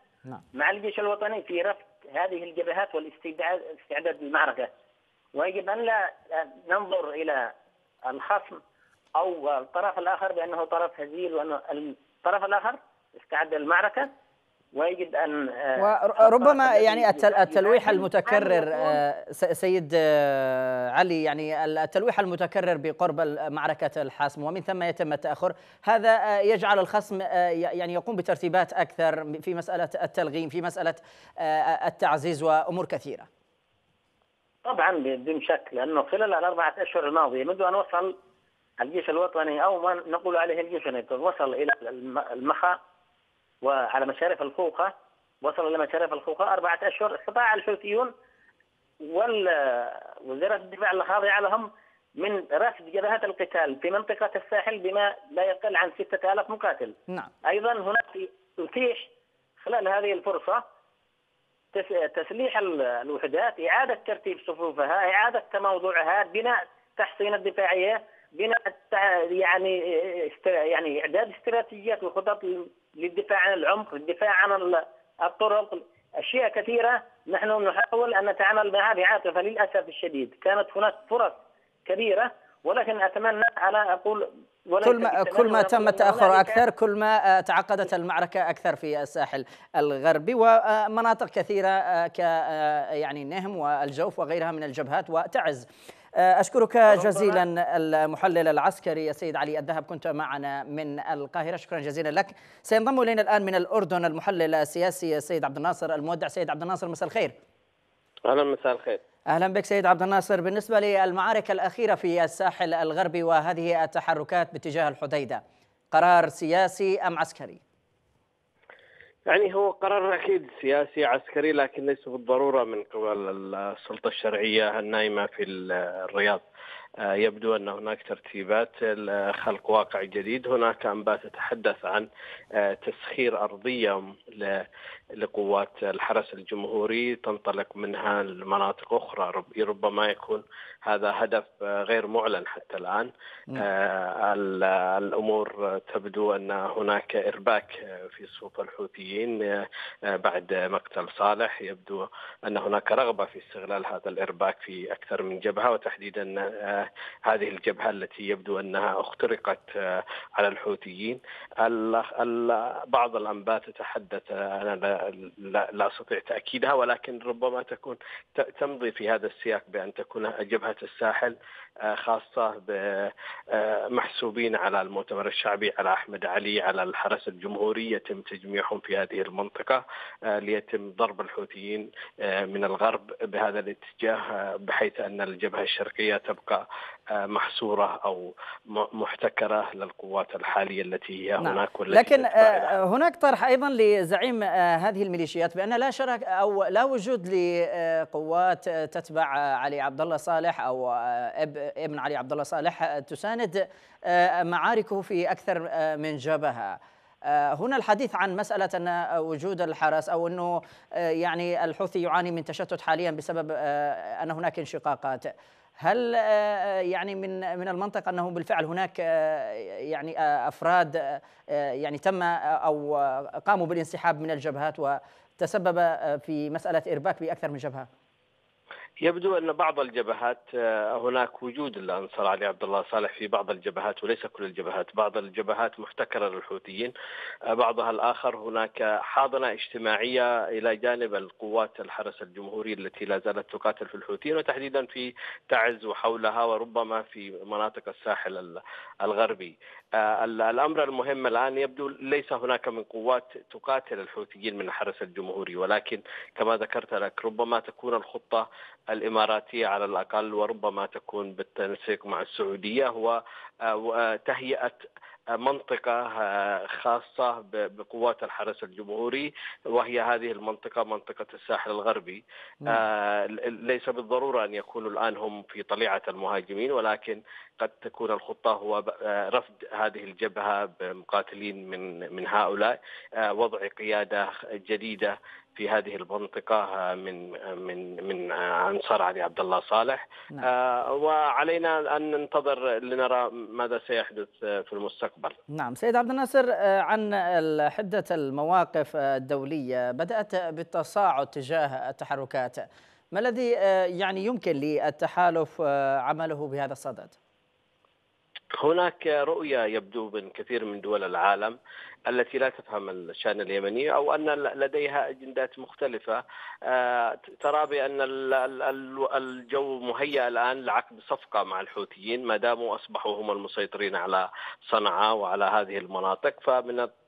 نعم. مع الجيش الوطني في رفض هذه الجبهات والاستعداد للمعركه ويجب أن لا ننظر إلى الخصم أو الطرف الآخر بأنه طرف هزيل وأنه الطرف الآخر استعد للمعركه ويجب أن آه، وربما يعني التلويح المتكرر آه، سيد آه، علي يعني التلويح المتكرر بقرب معركة الحاسم ومن ثم يتم التأخر. هذا يجعل الخصم يعني يقوم بترتيبات أكثر في مسألة التلغيم في مسألة التعزيز وأمور كثيرة. طبعا بدون شك لأنه خلال الأربعة أشهر الماضية منذ أن وصل الجيش الوطني أو ما نقول عليه الجيش الوطني وصل إلى المخا وعلى مشارف الخوخة وصل إلى مشارف الخوخة أربعة أشهر استطاع الحوثيون ووزاره الدفاع الخاضعه لهم من رفض جبهات القتال في منطقة الساحل بما لا يقل عن 6000 مقاتل. نعم. أيضا هناك اتيح خلال هذه الفرصة تسليح الوحدات، إعادة ترتيب صفوفها، إعادة تموضعها، بناء تحصين الدفاعية، بناء يعني يعني إعداد استراتيجيات وخطط للدفاع عن العمق، للدفاع عن الطرق، أشياء كثيرة نحن نحاول أن نتعامل معها بعاطفة للأسف الشديد، كانت هناك فرص كبيرة ولكن أتمنى على أقول كل ما كل ما تم التاخر أكثر كل ما آه، تعقدت المعركة أكثر في الساحل الغربي ومناطق كثيرة آه، ك آه، يعني النهم والجوف وغيرها من الجبهات وتعز. أشكرك جزيلا المحلل العسكري السيد علي الذهب كنت معنا من القاهرة. شكرا جزيلا لك. سينضم إلينا الآن من الأردن المحلل السياسي السيد عبد الناصر المودع. سيد عبد الناصر مساء الخير. أهلا مساء الخير. أهلا بك سيد عبد الناصر بالنسبة للمعارك الأخيرة في الساحل الغربي وهذه التحركات باتجاه الحديدة قرار سياسي أم عسكري؟ يعني هو قرار أكيد سياسي عسكري لكن ليس بالضرورة من قبل السلطة الشرعية النايمة في الرياض. آه، يبدو أن هناك ترتيبات خلق واقع جديد، هناك أنباء تتحدث عن آه، تسخير أرضية لقوات الحرس الجمهوري. تنطلق منها لمناطق أخرى. ربما يكون هذا هدف غير معلن حتى الآن. آه الأمور تبدو أن هناك إرباك في صفوف الحوثيين آه بعد مقتل صالح. يبدو أن هناك رغبة في استغلال هذا الإرباك في أكثر من جبهة وتحديدا آه هذه الجبهة التي يبدو أنها اخترقت آه على الحوثيين. بعض الانباء تتحدث أنا لا, لا أستطيع تأكيدها ولكن ربما تكون تمضي في هذا السياق بأن تكون جبهة الساحل. آه، خاصة بمحسوبين آه، على المؤتمر الشعبي على أحمد علي على الحرس الجمهوري يتم تجميعهم في هذه المنطقة آه، ليتم ضرب الحوثيين من الغرب بهذا الاتجاه بحيث أن الجبهة الشرقية تبقى محصورة أو محتكرة للقوات الحالية التي هي نعم. هناك والتي لكن هناك طرح أيضا لزعيم هذه الميليشيات بأن لا شرك أو لا وجود لقوات تتبع علي عبد الله صالح أو ابن علي عبد الله صالح تساند معاركه في أكثر من جبهة هنا الحديث عن مسألة أن وجود الحرس أو أنه يعني الحوثي يعاني من تشتت حاليا بسبب أن هناك انشقاقات هل يعني من من المنطق أنه بالفعل هناك يعني أفراد يعني تم أو قاموا بالانسحاب من الجبهات وتسبب في مسألة إرباك بأكثر من جبهة؟ يبدو أن بعض الجبهات آه، هناك وجود الانصار علي عبد الله صالح في بعض الجبهات وليس كل الجبهات، بعض الجبهات محتكرة للحوثيين، آه، بعضها الآخر هناك حاضنة اجتماعية إلى جانب القوات الحرس الجمهوري التي لا زالت تقاتل في الحوثيين وتحديدا في تعز وحولها وربما في مناطق الساحل الغربي. آه، الأمر المهم الآن يبدو ليس هناك من قوات تقاتل الحوثيين من الحرس الجمهوري ولكن كما ذكرت لك ربما تكون الخطة الإماراتية على الأقل وربما تكون بالتنسيق مع السعودية هو آه، تهيئة منطقة آه، خاصة بقوات الحرس الجمهوري وهي هذه المنطقة منطقة الساحل الغربي نعم. آه، ليس بالضرورة أن يكونوا الآن هم في طليعة المهاجمين ولكن قد تكون الخطة هو آه، رفض هذه الجبهة بمقاتلين من من هؤلاء وضع قيادة جديدة في هذه المنطقة من من من أنصار علي عبد الله صالح نعم. وعلينا أن ننتظر لنرى ماذا سيحدث في المستقبل نعم سيد عبد الناصر عن حدة المواقف الدولية بدأت بالتصاعد تجاه التحركات ما الذي يعني يمكن للتحالف عمله بهذا الصدد؟ هناك رؤية يبدو من كثير من دول العالم التي لا تفهم الشأن اليمني أو أن لديها أجندات مختلفة. آه، ترى بأن الجو مهيأ الآن لعقد صفقة مع الحوثيين ما داموا أصبحوا هم المسيطرين على صنعاء وعلى هذه المناطق. فمن